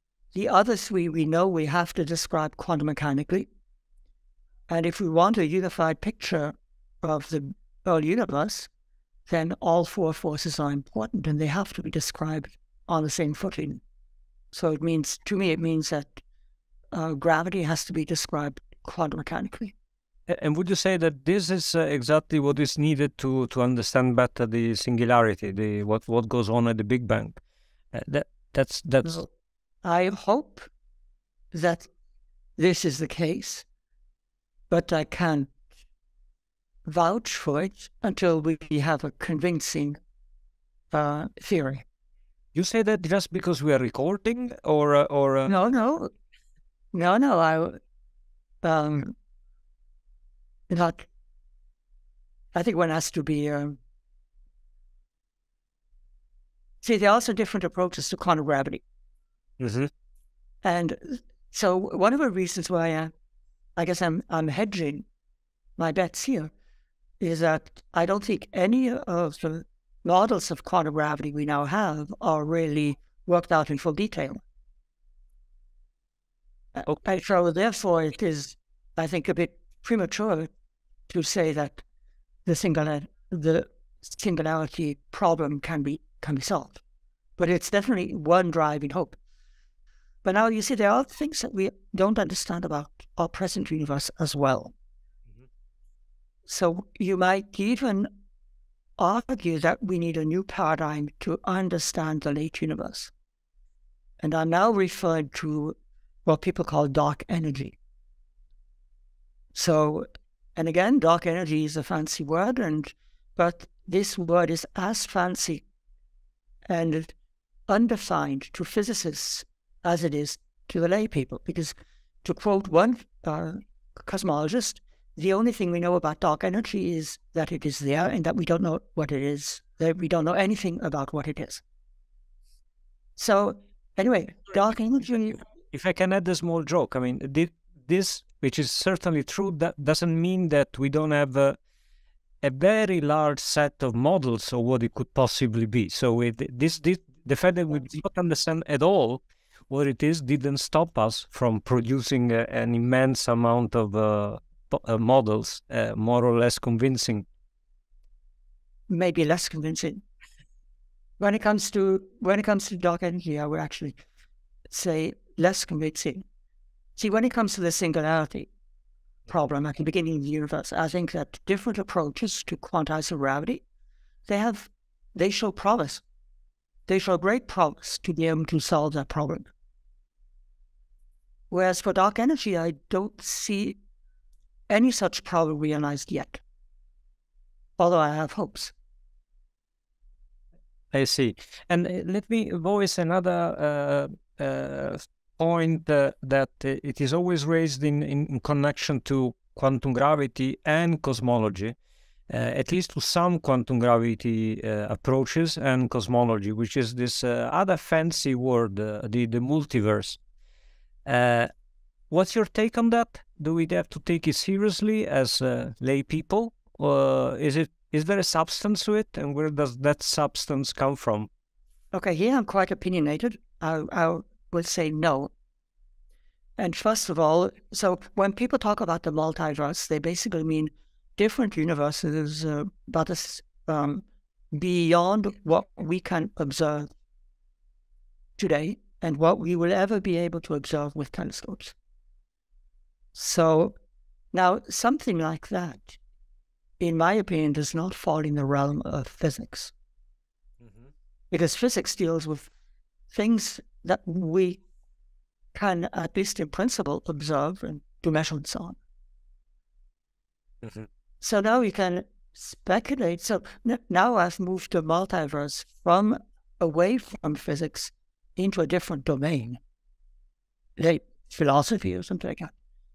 The other three we know we have to describe quantum mechanically. And if we want a unified picture of the whole universe, then all four forces are important and they have to be described on the same footing. So it means, to me, it means that uh, gravity has to be described quantum mechanically. And would you say that this is uh, exactly what is needed to, to understand better the singularity, the what, what goes on at the Big Bang? Uh, that that's that's. No. I hope that this is the case, but I can't vouch for it until we have a convincing uh, theory. You say that just because we are recording, or uh, or uh... no, no, no, no. I um, not. I think one has to be. Um, see, there are also different approaches to quantum gravity. Mm-hmm. And so one of the reasons why I, I guess I'm I'm hedging my bets here is that I don't think any of the models of quantum gravity we now have are really worked out in full detail. Okay. So therefore, it is, I think, a bit premature to say that the singular the singularity problem can be can be solved. But it's definitely one driving hope. But now you see, there are things that we don't understand about our present universe as well. Mm-hmm. So you might even argue that we need a new paradigm to understand the late universe. And I'm now referring to what people call dark energy. So, and again, dark energy is a fancy word, and but this word is as fancy and undefined to physicists as it is to the lay people. Because to quote one uh, cosmologist, the only thing we know about dark energy is that it is there and that we don't know what it is. That we don't know anything about what it is. So anyway, dark energy. If I can add a small joke, I mean, this, which is certainly true, that doesn't mean that we don't have a, a very large set of models of what it could possibly be. So with this, this, the fact that we do not understand at all what it is didn't stop us from producing an immense amount of uh, uh, models, uh, more or less convincing. Maybe less convincing. When it comes to when it comes to dark energy, I would actually say less convincing. See, when it comes to the singularity problem at the beginning of the universe, I think that different approaches to quantized gravity, they have they show promise. They show great promise to be able to solve that problem. Whereas for dark energy, I don't see any such problem realized yet, although I have hopes. I see. And uh, let me voice another uh, uh, point uh, that it is always raised in, in, connection to quantum gravity and cosmology, uh, at least to some quantum gravity uh, approaches and cosmology, which is this other fancy word, the, the multiverse. What's your take on that? do we have to take it seriously as uh, lay people? Is it is there a substance to it, and where does that substance come from? Okay, here I'm quite opinionated. I, I will say no. And first of all, so when people talk about the multiverse, they basically mean different universes, uh, but um, beyond what we can observe today and what we will ever be able to observe with telescopes. So now something like that, in my opinion, does not fall in the realm of physics. Mm-hmm. Because physics deals with things that we can, at least in principle, observe and do measurements on. Mm-hmm. So now we can speculate. So now I've moved the multiverse from away from physics into a different domain, like philosophy or something like that.